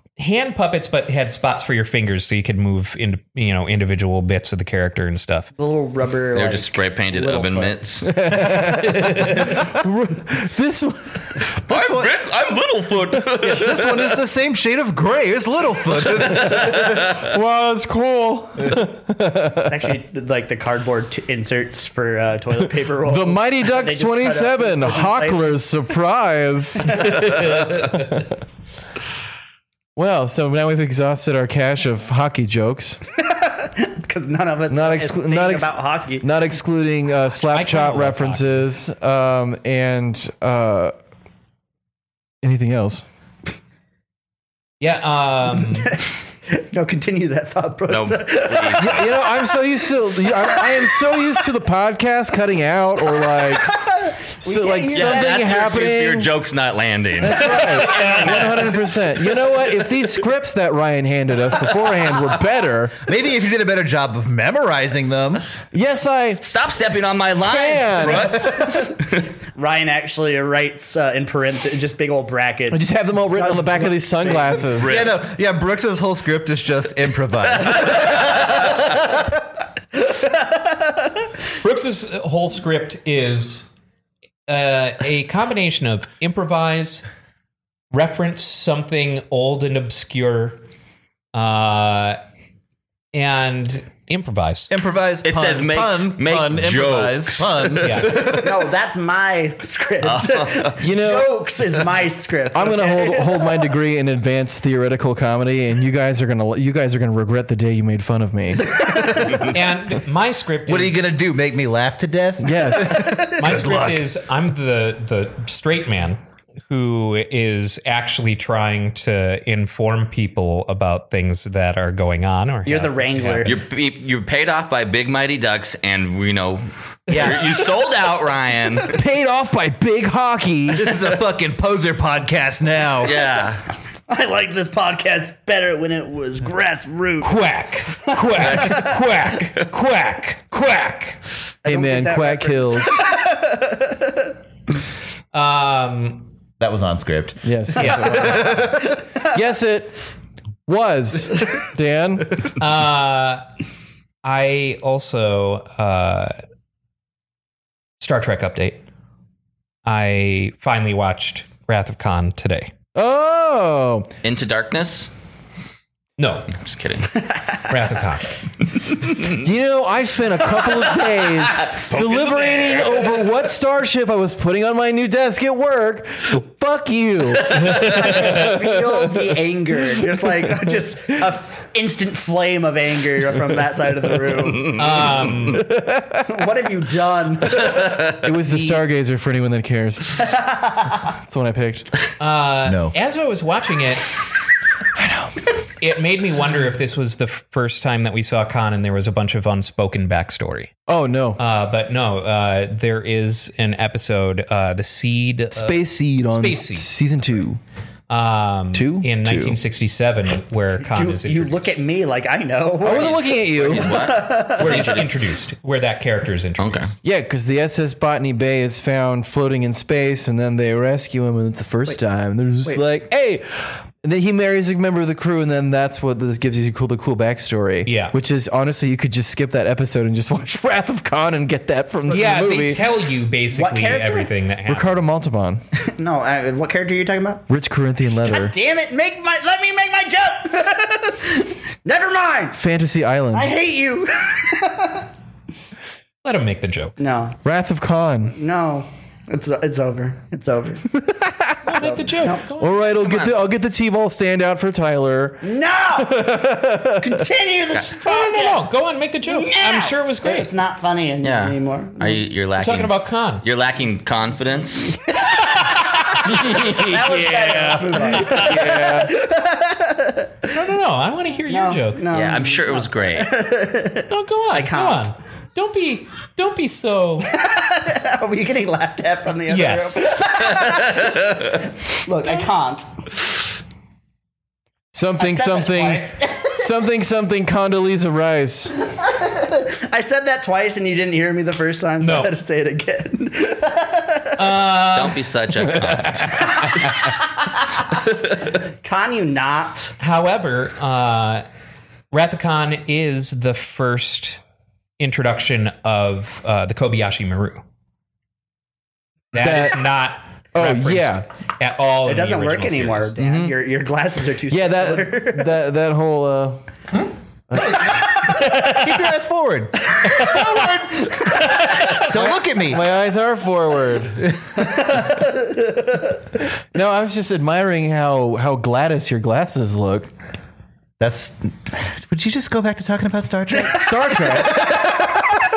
hand puppets but had spots for your fingers so you could move into you know individual bits of the character and stuff. the little rubber. They're like, just spray painted oven mitts. I'm, This one, Rick, I'm Littlefoot. This one is the same shade of gray as Littlefoot. wow, that's cool. it's actually like the cardboard t- inserts for uh, toilet paper rolls. The Mighty Ducks just cut out 27, the wooden plate. Hockler's Surprise. well, so now we've exhausted our cache of hockey jokes, because none of us Not not exclu- think not ex- about hockey. not excluding uh, slap kinda chop love references um, and uh, anything else. Yeah, um No, continue that thought no, process. please. You know, I'm so used to I'm, I am so used to the podcast cutting out or like so like hear Yeah, something that's your excuse for Your, happening. joke's not landing. That's right, 100%. You know what? If these scripts that Ryan handed us beforehand were better, Maybe if you did a better job of memorizing them. yes, I Stop stepping on my line. Man. Ruts. Ryan actually writes uh, in parentheses, just big old brackets. I just have them all written on the back of these sunglasses. Yeah, no, yeah. Brooks's whole script is just improvised. Brooks's whole script is uh, a combination of improvise, reference something old and obscure, uh, and improvise. improvise. It pun, says make- pun, make pun, improvise, jokes. pun. Yeah, no, that's my script. You know, Jokes is my script. I'm gonna hold hold my degree in advanced theoretical comedy, and you guys are gonna you guys are gonna regret the day you made fun of me. and my script. What are is, you gonna do? Make me laugh to death? Yes, My script is I'm the the straight man who is actually trying to inform people about things that are going on. Or You're have- the wrangler. You're, you're paid off by big mighty ducks, and you know Yeah, you sold out, Ryan. Paid off by big hockey. This is a fucking poser podcast now. Yeah, I like this podcast better when it was grassroots. Quack, quack, quack, quack, quack. Hey man, that Quack Hills. Um, That was on script. Yes. yes, it was. Dan. uh, I also uh, Star Trek update. I finally watched Wrath of Khan today. Oh, Into Darkness. No, I'm just kidding. Wrath of Khan. you know, I spent a couple of days deliberating over what starship I was putting on my new desk at work. So fuck you. Feel the anger, just like just a f- instant flame of anger from that side of the room. Um, What have you done? It was the Stargazer for anyone that cares. That's, that's the one I picked. no. as I was watching it, it made me wonder if this was the first time that we saw Khan and there was a bunch of unspoken backstory. Oh no, Uh, but no, uh, there is an episode, uh, The Seed. uh, Space Seed on Space Seed. season two. um, Two? in Two. 1967, where Khan You, is you introduced. look at me like I I know. wasn't looking at you. where he's introduced, where that character is introduced. Okay. Yeah, because the SS Botany Bay is found floating in space, and then they rescue him, and it's the first time. They're just like, hey. And then he marries a member of the crew, and then that's what this gives you the cool, the cool backstory. Yeah. which is honestly, you could just skip that episode and just watch Wrath of Khan and get that from the Yeah, movie. they tell you What basically character? everything that happened. Ricardo Montalban, No, I, what character are you talking about? rich Corinthian leather, Damn it! Make my let me make my joke. Never mind. Fantasy Island, I hate you. Let him make the joke. No, Wrath of Khan. no, it's it's over. It's over. Make the joke. Go on. All right, I'll get the I'll get the T-ball standout for Tyler. No, continue the No, podcast. no, no. Go on, make the joke. I'm sure it was great. It's not funny an- Yeah. anymore. Are you, you're lacking. Talking about Khan. You're lacking confidence. that was yeah. No, no, no. I want to hear your joke. No, No, Yeah, I'm sure it was great. go on. can't. Go on. Don't be, don't be so. Are you getting laughed at from the other yes. room? Look, I can't. Something said that something twice. something something Condoleezza Rice. I said that twice and you didn't hear me the first time, so No. I had to say it again. Don't be such a cunt. Can you not? However, uh, Rathacon is the first introduction of uh, the Kobayashi Maru. that is That- not. Oh, referenced yeah. at all. It doesn't work anymore, Dan. Your your glasses are too. Mm-hmm. Yeah, similar. that that that whole uh Keep your ass forward. forward. Don't look at me. my eyes are forward. no, I was just admiring how how Gladys your glasses look. That's. Would you just go back to talking about Star Trek? Star Trek.